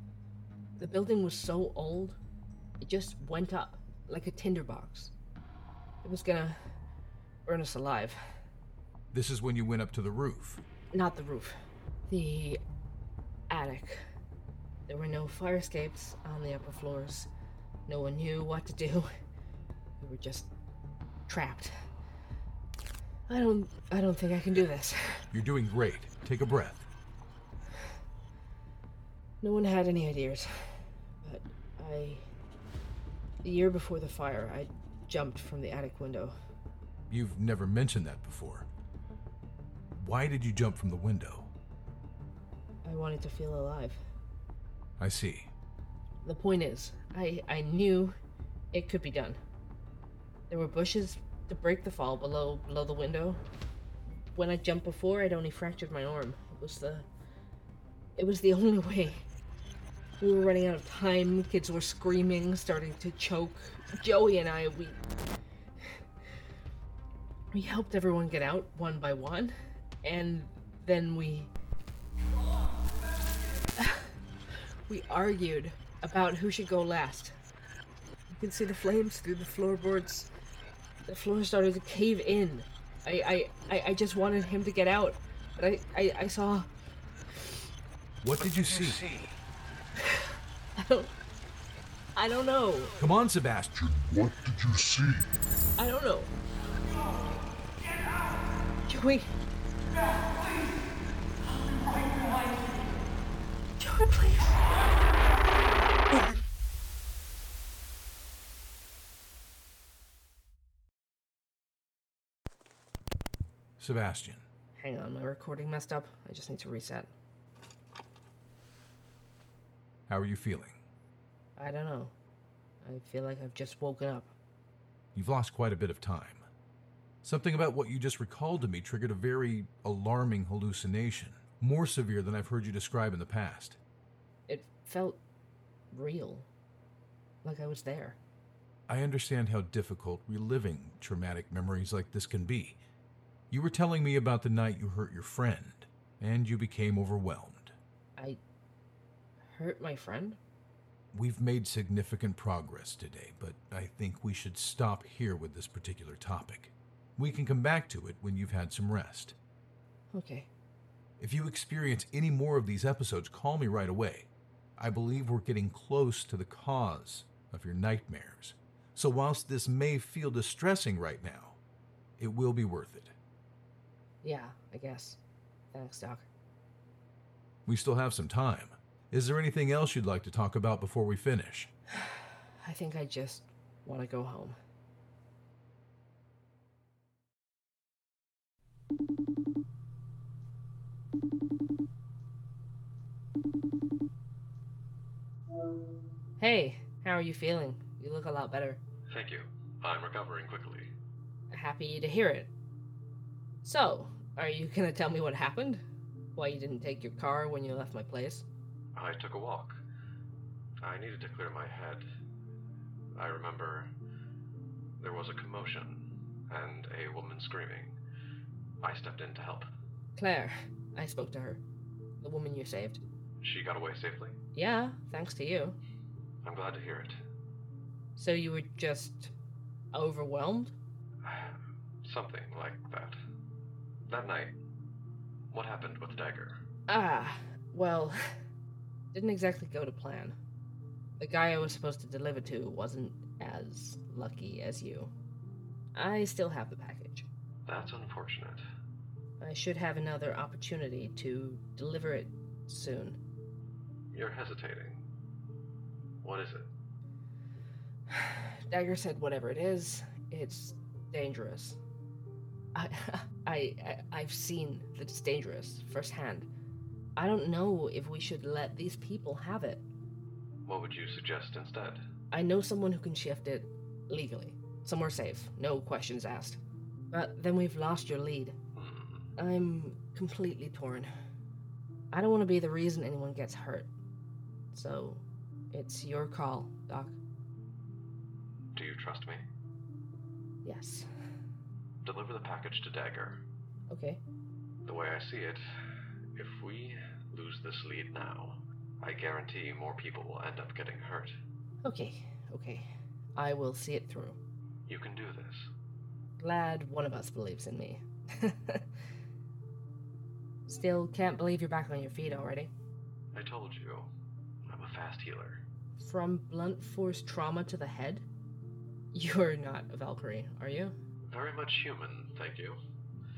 the building was so old, it just went up like a tinderbox. It was gonna burn us alive. This is when you went up to the roof. Not the roof, the attic. There were no fire escapes on the upper floors. No one knew what to do. We were just trapped. I don't I don't think I can do this. You're doing great. Take a breath. No one had any ideas. But I the year before the fire, I jumped from the attic window. You've never mentioned that before. Why did you jump from the window? I wanted to feel alive. I see. The point is, I I knew it could be done. There were bushes to break the fall below below the window. When I jumped before, I'd only fractured my arm. It was the it was the only way. We were running out of time. Kids were screaming, starting to choke. Joey and I, we we helped everyone get out one by one, and then we we argued about who should go last. You could see the flames through the floorboards. The floor started to cave in. I I, I, I just wanted him to get out, but I, I, I saw What did you see? I don't I don't know. Come on, Sebastian. What did you see? I don't know. Joey. Joey, please. Sebastian, Hang on, my recording messed up. I just need to reset. how are you feeling? I don't know. I feel like I've just woken up. You've lost quite a bit of time. Something about what you just recalled to me triggered a very alarming hallucination, more severe than I've heard you describe in the past. It felt real. Like I was there. I understand how difficult reliving traumatic memories like this can be. You were telling me about the night you hurt your friend, and you became overwhelmed. I hurt my friend? We've made significant progress today, but I think we should stop here with this particular topic. We can come back to it when you've had some rest. Okay. If you experience any more of these episodes, call me right away. I believe we're getting close to the cause of your nightmares. So, whilst this may feel distressing right now, it will be worth it. Yeah, I guess. Thanks, Doc. We still have some time. Is there anything else you'd like to talk about before we finish? I think I just want to go home. Hey, how are you feeling? You look a lot better. Thank you. I'm recovering quickly. Happy to hear it. So, are you gonna tell me what happened? Why you didn't take your car when you left my place? I took a walk. I needed to clear my head. I remember there was a commotion and a woman screaming. I stepped in to help. Claire, I spoke to her. The woman you saved. She got away safely. Yeah, thanks to you. I'm glad to hear it. So you were just overwhelmed? Something like that. That night, What happened with the dagger? Ah, well, didn't exactly go to plan. The guy I was supposed to deliver to wasn't as lucky as you. I still have the package. That's unfortunate. I should have another opportunity to deliver it soon. You're hesitating. What is it? Dagger said, "Whatever it is, it's dangerous. I, I, I, I've seen that it's dangerous firsthand. I don't know if we should let these people have it. What would you suggest instead? I know someone who can shift it legally, somewhere safe, no questions asked. But then we've lost your lead. I'm completely torn. I don't want to be the reason anyone gets hurt. So, it's your call, Doc. Do you trust me? Yes. Deliver the package to Dagger. Okay. The way I see it, if we lose this lead now, I guarantee more people will end up getting hurt. Okay. Okay. I will see it through. You can do this. Glad one of us believes in me. Still can't believe you're back on your feet already. I told you, I'm a fast healer. From blunt force trauma to the head? You're not a Valkyrie, are you? Very much human, thank you.